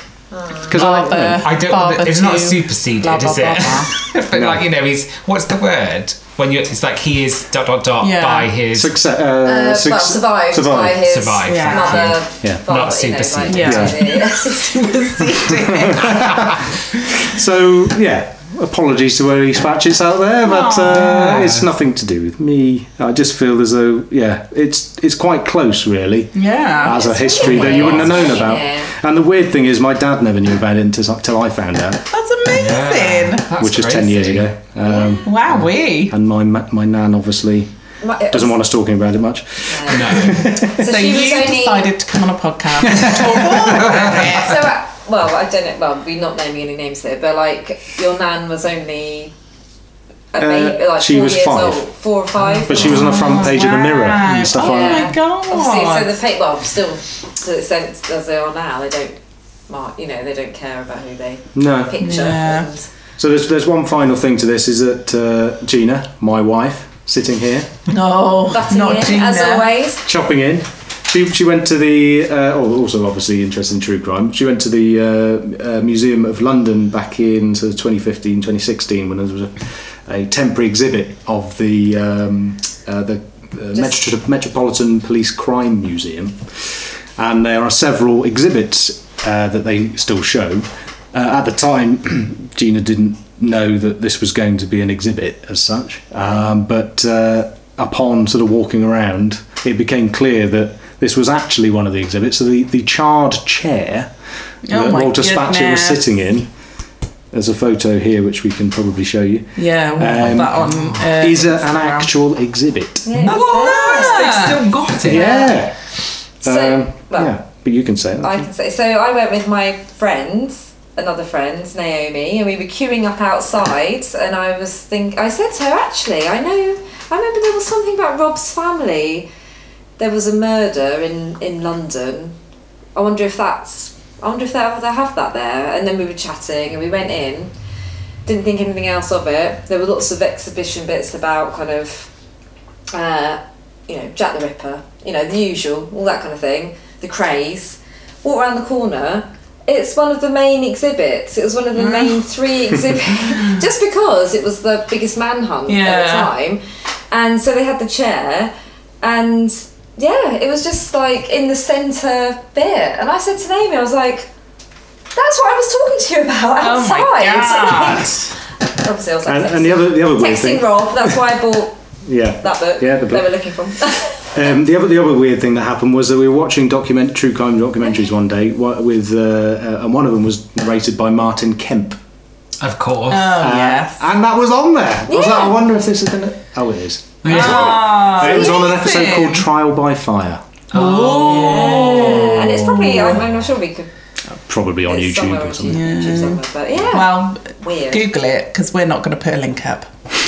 Because I, Barber. I don't. Barber it's not to superseded, blah, blah, is it? blah, blah. but No. like you know, he's what's the word when you? It's like he is dot dot dot Yeah. by his success, uh, Uh, suc- well, survived by survived. his Survived, Yeah. mother, Yeah. father, Not superseded. You know, Yeah. like, So yeah, apologies to any spatches out there, but uh, it's nothing to do with me. I just feel as though yeah, it's it's quite close really. Yeah. as a history that you wouldn't have known about. Yeah. And the weird thing is, my dad never knew about it until, until I found out, That's amazing. uh, That's which was ten years crazy. ago. Um, Wow. We. and my ma- my nan obviously My- uh, doesn't want us talking about it much. No, So, So she you was only. decided to come on a podcast and talk all about So, uh, well, I don't know. Well, we're not naming any names there, but like your nan was only. A Uh, baby, like she four was years five. old, four or five. But she was on the front page of the Mirror and stuff Oh like that. my god. Obviously, so the paper, well, still to the extent as they are now, they don't mark. You know, they don't care about who they No. picture. Yeah. And So there's there's one final thing to this is that uh, Gina, my wife, sitting here no, butting not in, Gina. as always. chopping in. She, she went to the uh, oh, also obviously interested in true crime. She went to the uh, uh, Museum of London back in sort of 2015, 2016 when there was a, a temporary exhibit of the um, uh, the uh, Metro- Metropolitan Police Crime Museum, and there are several exhibits uh, that they still show. Uh, at the time, Gina didn't know that this was going to be an exhibit as such, um, but uh, upon sort of walking around, it became clear that this was actually one of the exhibits. So the, the charred chair Oh that my Walter Spatcher was goodness. sitting in, there's a photo here which we can probably show you, Yeah, we'll have Um, that on. Uh, is a, an Instagram. actual exhibit. Yeah, no, Yeah. they've still got it. Yeah. So, Um, well, yeah. But you can say that. I can say. So I went with my friends. another friend, Naomi, and we were queuing up outside. And I was think I said to her, actually, I know. I remember there was something about Rob's family. There was a murder in in London. I wonder if that's. I wonder if they they have that there. And then we were chatting, and we went in. Didn't think anything else of it. There were lots of exhibition bits about kind of uh, you know, Jack the Ripper, you know, the usual, all that kind of thing, the craze. Walk around the corner. It's one of the main exhibits. It was one of the Mm. main three exhibits, just because it was the biggest manhunt Yeah. at the time, and so they had the chair, and yeah, it was just like in the centre bit. And I said to Naomi, I was like, "That's what I was talking to you about Oh outside." my god! Obviously, I was like And, and the other the other weird texting thing, Rob. That's why I bought yeah, that book. yeah, the they were book. looking for. Uh, Um, the other the other weird thing that happened was that we were watching document true crime documentaries one day wha- with uh, uh, and one of them was narrated by Martin Kemp. Of course. Oh Uh, yes. And that was on there. I was like, I Yeah. Oh, wonder if this is going to. Oh, it is. Ah, But it was on an amazing. episode called Trial by Fire. Oh. Yeah, and it's probably Oh. I'm, I'm not sure we could Probably on it's somewhere YouTube or something. on YouTube somewhere, but yeah, Well, weird. Google it because we're not going to put a link up.